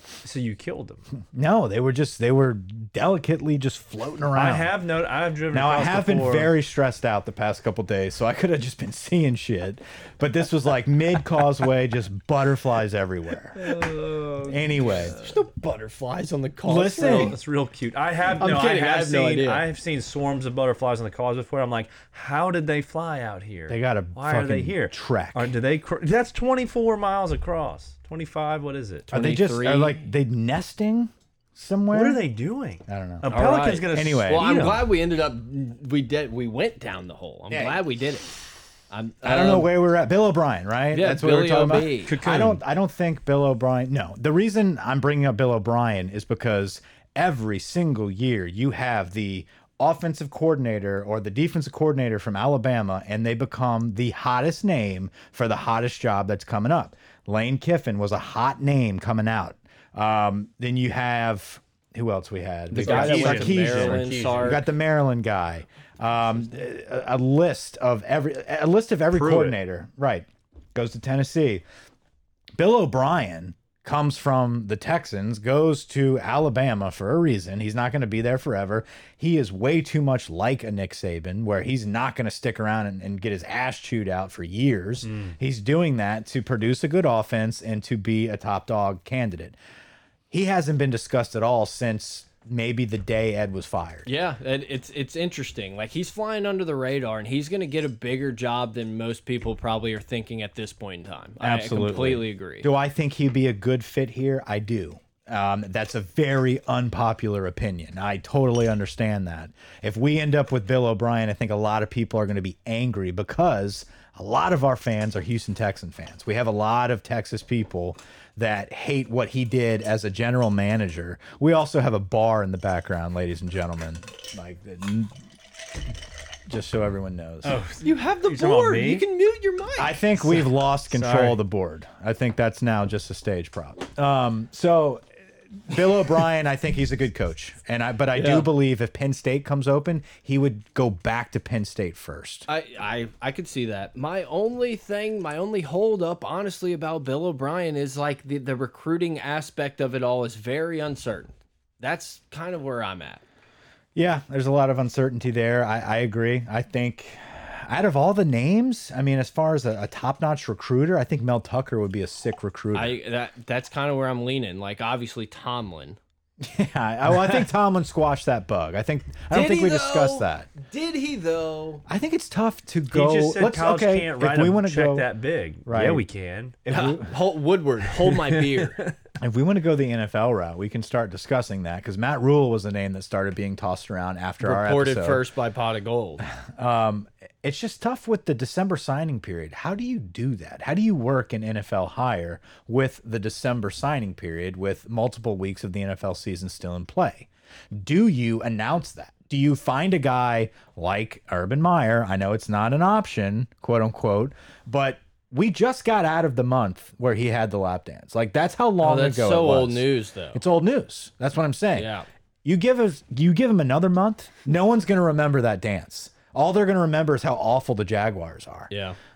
So you killed them. no, they were just they were delicately just floating around. I have no. I've driven. Now I across have before. been very stressed out the past couple days, so I could have just been seeing shit. But this was like mid causeway, just butterflies everywhere. Oh, anyway, no butterflies on the causeway. listen, That's real cute. I have. I'm no, kidding, I have, I have seen, no idea. I have seen swarms of butterflies on the cause before. I'm like, how did they fly out here? They got a Why are they fucking here? trek. Or do they? cr- That's 24 miles across. 25. What is it? are they just are 23. like they nesting somewhere? What are they doing? I don't know. A All pelican's right. gonna Anyway. eat Well, I'm 'em. glad we ended up. We did. We went down the hole. I'm Yeah. glad we did it. I'm, I don't know um, where we're at. Bill O'Brien, right? yeah, That's what we're Billy talking OB. about. Cocoon. I don't. I don't think Bill O'Brien. No, the reason I'm bringing up Bill O'Brien is because every single year you have the offensive coordinator or the defensive coordinator from Alabama, and they become the hottest name for the hottest job that's coming up. Lane Kiffin was a hot name coming out. Um, then you have who else we had? The guy that went to Maryland, You Sark. got the Maryland guy. Um, a, a list of every a list of every Pruitt. coordinator. Right. Goes to Tennessee. Bill O'Brien comes from the Texans, goes to Alabama for a reason. He's not going to be there forever. He is way too much like a Nick Saban, where he's not going to stick around and, and get his ass chewed out for years. He's doing that to produce a good offense and to be a top dog candidate. He hasn't been discussed at all since maybe the day Ed was fired. Yeah, it, it's it's interesting. Like he's flying under the radar, and he's going to get a bigger job than most people probably are thinking at this point in time. I Absolutely. completely agree. Do I think he'd be a good fit here? I do. Um, that's a very unpopular opinion. I totally understand that. If we end up with Bill O'Brien, I think a lot of people are going to be angry because a lot of our fans are Houston Texan fans. We have a lot of Texas people that hate what he did as a general manager. We also have a bar in the background, ladies and gentlemen. Like, just so everyone knows. You have the talking about board. me? You can mute your mic. I think we've lost control Sorry. of the board. I think that's now just a stage prop. Um, so Bill O'Brien, I think he's a good coach, and I but I Yeah. do believe if Penn State comes open, he would go back to Penn State first. I, I I could see that. My only thing, my only hold up, honestly, about Bill O'Brien is like the, the recruiting aspect of it all is very uncertain. That's kind of where I'm at. Yeah, there's a lot of uncertainty there. I, I agree. I think out of all the names, I mean, as far as a, a top-notch recruiter, I think Mel Tucker would be a sick recruiter. I that that's kind of where I'm leaning. Like obviously Tomlin. yeah, I, well, I think Tomlin squashed that bug. I think I don't Did think he, we discussed though? that. Did he though? I think it's tough to He go. just said let's college okay. can't if write we a want to check go that big. Right. Yeah, we can. Hold, Woodward, hold my beer. If we want to go the NFL route, we can start discussing that because Matt Rule was the name that started being tossed around after our Reported episode. first by Pot of Gold. It's just tough with the December signing period. How do you do that? How do you work an NFL hire with the December signing period with multiple weeks of the NFL season still in play? Do you announce that? Do you find a guy like Urban Meyer? I know it's not an option, quote unquote, but we just got out of the month where he had the lap dance. Like that's how long Oh, that's ago so it was. old news though. It's old news. That's what I'm saying. Yeah. You give us you give him another month, no one's gonna remember that dance. All they're gonna remember is how awful the Jaguars are. yeah.